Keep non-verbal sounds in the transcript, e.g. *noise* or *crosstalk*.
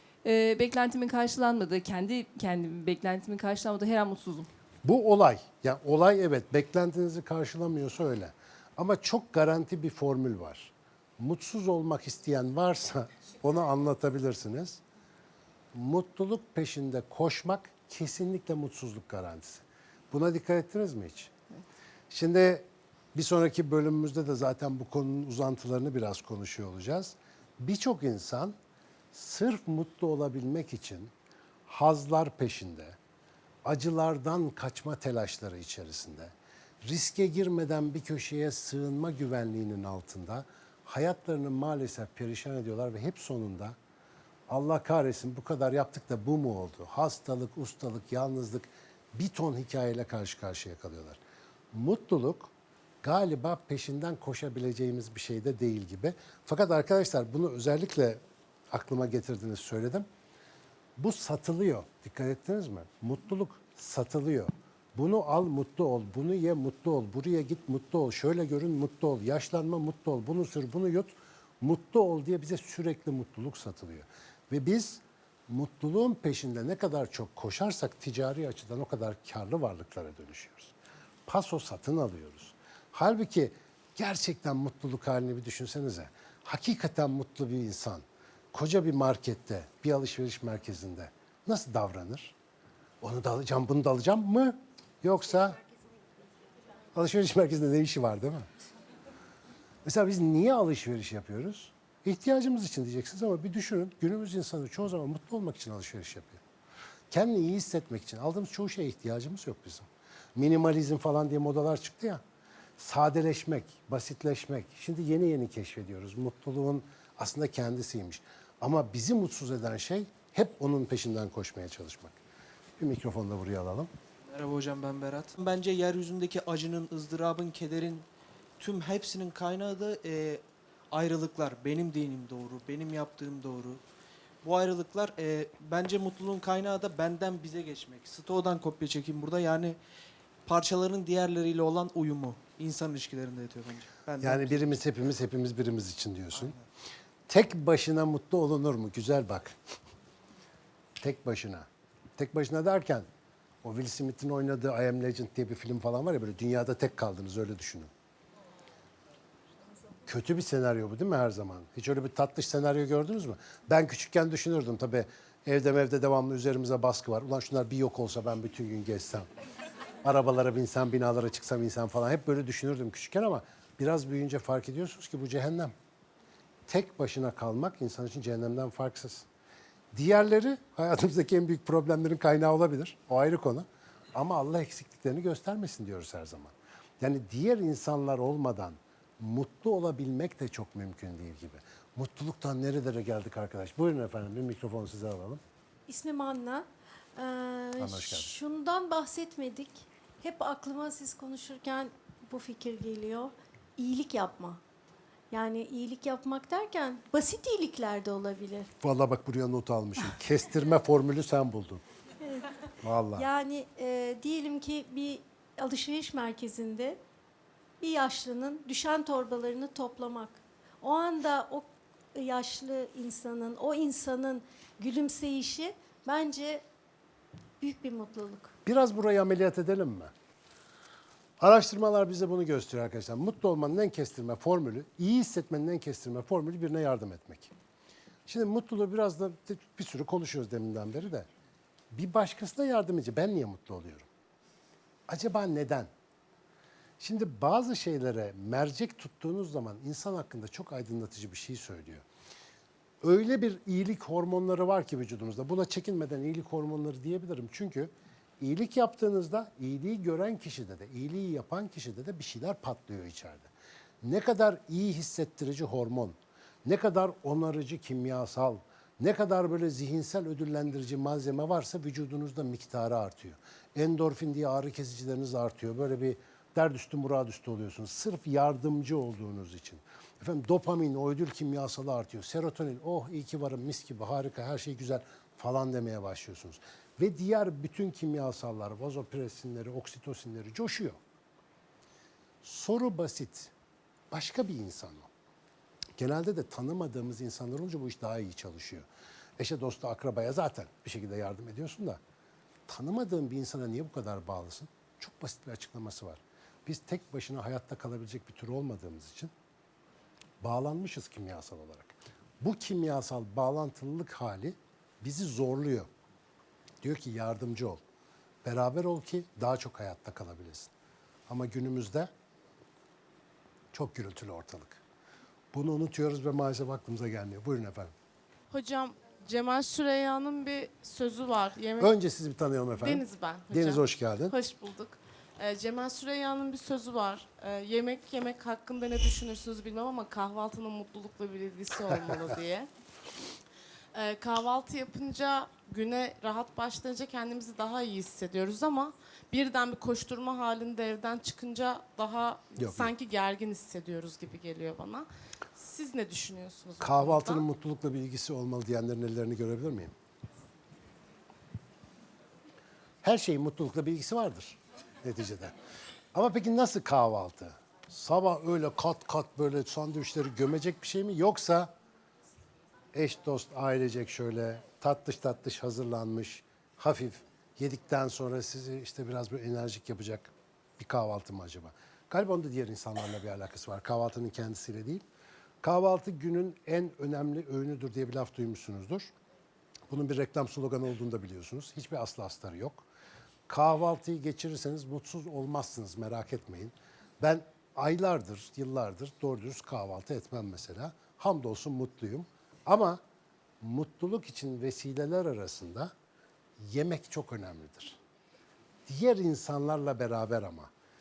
Ee, beklentimin karşılanmadığı, kendi kendim beklentimin karşılanmadığı her an mutsuzum. Bu olay. Yani olay evet beklentinizi karşılamıyorsa öyle. Ama çok garanti bir formül var. Mutsuz olmak isteyen varsa onu anlatabilirsiniz. Mutluluk peşinde koşmak kesinlikle mutsuzluk garantisi. Buna dikkat ettiniz mi hiç? Şimdi bir sonraki bölümümüzde de zaten bu konunun uzantılarını biraz konuşuyor olacağız. Birçok insan sırf mutlu olabilmek için hazlar peşinde, acılardan kaçma telaşları içerisinde, riske girmeden bir köşeye sığınma güvenliğinin altında hayatlarını maalesef perişan ediyorlar ve hep sonunda Allah kahretsin bu kadar yaptık da bu mu oldu? Hastalık, ustalık, yalnızlık bir ton hikayeyle karşı karşıya kalıyorlar. Mutluluk galiba peşinden koşabileceğimiz bir şey de değil gibi. Fakat arkadaşlar bunu özellikle aklıma getirdiniz söyledim. Bu satılıyor. Dikkat ettiniz mi? Mutluluk satılıyor. Bunu al mutlu ol, bunu ye mutlu ol, buraya git mutlu ol, şöyle görün mutlu ol, yaşlanma mutlu ol, bunu sür, bunu yut, mutlu ol diye bize sürekli mutluluk satılıyor. Ve biz mutluluğun peşinde ne kadar çok koşarsak ticari açıdan o kadar karlı varlıklara dönüşüyoruz. Paso satın alıyoruz. Halbuki gerçekten mutluluk halini bir düşünsenize. Hakikaten mutlu bir insan koca bir markette, bir alışveriş merkezinde nasıl davranır? Onu da alacağım, bunu da alacağım mı? Yoksa alışveriş *laughs* merkezinde ne işi var değil mi? Mesela biz niye alışveriş yapıyoruz? İhtiyacımız için diyeceksiniz ama bir düşünün. Günümüz insanı çoğu zaman mutlu olmak için alışveriş yapıyor. Kendini iyi hissetmek için. Aldığımız çoğu şeye ihtiyacımız yok bizim. Minimalizm falan diye modalar çıktı ya. Sadeleşmek, basitleşmek. Şimdi yeni yeni keşfediyoruz. Mutluluğun aslında kendisiymiş. Ama bizi mutsuz eden şey hep onun peşinden koşmaya çalışmak. Bir mikrofonu da buraya alalım. Merhaba hocam ben Berat. Bence yeryüzündeki acının, ızdırabın, kederin tüm hepsinin kaynağı da e, ayrılıklar. Benim dinim doğru, benim yaptığım doğru. Bu ayrılıklar e, bence mutluluğun kaynağı da benden bize geçmek. Stoğdan kopya çekeyim burada yani parçaların diğerleriyle olan uyumu insan ilişkilerinde yatıyor bence. Benden Yani bize. birimiz hepimiz, hepimiz birimiz için diyorsun. Tek başına mutlu olunur mu? Güzel bak. *laughs* Tek başına. Tek başına derken o Will Smith'in oynadığı I Am Legend diye bir film falan var ya böyle dünyada tek kaldınız öyle düşünün. Kötü bir senaryo bu değil mi her zaman? Hiç öyle bir tatlış senaryo gördünüz mü? Ben küçükken düşünürdüm tabii. Evde evde devamlı üzerimize baskı var. Ulan şunlar bir yok olsa ben bütün gün gezsem. Arabalara binsem, binalara çıksam insan falan. Hep böyle düşünürdüm küçükken ama biraz büyüyünce fark ediyorsunuz ki bu cehennem. Tek başına kalmak insan için cehennemden farksız. Diğerleri hayatımızdaki en büyük problemlerin kaynağı olabilir. O ayrı konu. Ama Allah eksikliklerini göstermesin diyoruz her zaman. Yani diğer insanlar olmadan mutlu olabilmek de çok mümkün değil gibi. Mutluluktan nerelere geldik arkadaş? Buyurun efendim bir mikrofonu size alalım. İsmim Anna. Ee, hoş geldin. şundan bahsetmedik. Hep aklıma siz konuşurken bu fikir geliyor. İyilik yapma. Yani iyilik yapmak derken basit iyilikler de olabilir. Vallahi bak buraya not almışım. *laughs* Kestirme formülü sen buldun. Vallahi. Yani e, diyelim ki bir alışveriş merkezinde bir yaşlının düşen torbalarını toplamak. O anda o yaşlı insanın, o insanın gülümseyişi bence büyük bir mutluluk. Biraz burayı ameliyat edelim mi? Araştırmalar bize bunu gösteriyor arkadaşlar. Mutlu olmanın en kestirme formülü, iyi hissetmenin en kestirme formülü birine yardım etmek. Şimdi mutluluğu biraz da bir sürü konuşuyoruz deminden beri de. Bir başkasına yardım edince ben niye mutlu oluyorum? Acaba neden? Şimdi bazı şeylere mercek tuttuğunuz zaman insan hakkında çok aydınlatıcı bir şey söylüyor. Öyle bir iyilik hormonları var ki vücudumuzda. Buna çekinmeden iyilik hormonları diyebilirim. Çünkü iyilik yaptığınızda iyiliği gören kişide de, iyiliği yapan kişide de bir şeyler patlıyor içeride. Ne kadar iyi hissettirici hormon, ne kadar onarıcı kimyasal, ne kadar böyle zihinsel ödüllendirici malzeme varsa vücudunuzda miktarı artıyor. Endorfin diye ağrı kesicileriniz artıyor. Böyle bir dert üstü murad üstü oluyorsunuz. Sırf yardımcı olduğunuz için. Efendim dopamin, o ödül kimyasalı artıyor. Serotonin, oh iyi ki varım, mis gibi, harika, her şey güzel falan demeye başlıyorsunuz. Ve diğer bütün kimyasallar, vazopresinleri, oksitosinleri coşuyor. Soru basit. Başka bir insan o. Genelde de tanımadığımız insanlar olunca bu iş daha iyi çalışıyor. Eşe, dosta, akrabaya zaten bir şekilde yardım ediyorsun da tanımadığın bir insana niye bu kadar bağlısın? Çok basit bir açıklaması var. Biz tek başına hayatta kalabilecek bir tür olmadığımız için bağlanmışız kimyasal olarak. Bu kimyasal bağlantılılık hali bizi zorluyor. Diyor ki yardımcı ol. Beraber ol ki daha çok hayatta kalabilesin. Ama günümüzde çok gürültülü ortalık. Bunu unutuyoruz ve maalesef aklımıza gelmiyor. Buyurun efendim. Hocam Cemal Süreyya'nın bir sözü var. Yemek Önce sizi bir tanıyalım efendim. Deniz ben hocam. Deniz hoş geldin. Hoş bulduk. Ee, Cemal Süreyya'nın bir sözü var. Ee, yemek yemek hakkında ne düşünürsünüz bilmem ama kahvaltının mutlulukla bir ilgisi olmalı *laughs* diye. Ee, kahvaltı yapınca güne rahat başlayınca kendimizi daha iyi hissediyoruz ama birden bir koşturma halinde evden çıkınca daha yok. sanki gergin hissediyoruz gibi geliyor bana. Siz ne düşünüyorsunuz? bu Kahvaltının konuda? mutlulukla bir ilgisi olmalı diyenlerin ellerini görebilir miyim? Her şeyin mutlulukla bir ilgisi vardır neticede. Ama peki nasıl kahvaltı? Sabah öyle kat kat böyle sandviçleri gömecek bir şey mi? Yoksa eş dost ailecek şöyle tatlış tatlış hazırlanmış, hafif yedikten sonra sizi işte biraz böyle enerjik yapacak bir kahvaltı mı acaba? Galiba onda diğer insanlarla bir alakası var. Kahvaltının kendisiyle değil. Kahvaltı günün en önemli öğünüdür diye bir laf duymuşsunuzdur. Bunun bir reklam sloganı olduğunu da biliyorsunuz. Hiçbir aslı astarı yok. Kahvaltıyı geçirirseniz mutsuz olmazsınız merak etmeyin. Ben aylardır, yıllardır doğru dürüst kahvaltı etmem mesela. Hamdolsun mutluyum. Ama mutluluk için vesileler arasında yemek çok önemlidir. Diğer insanlarla beraber ama.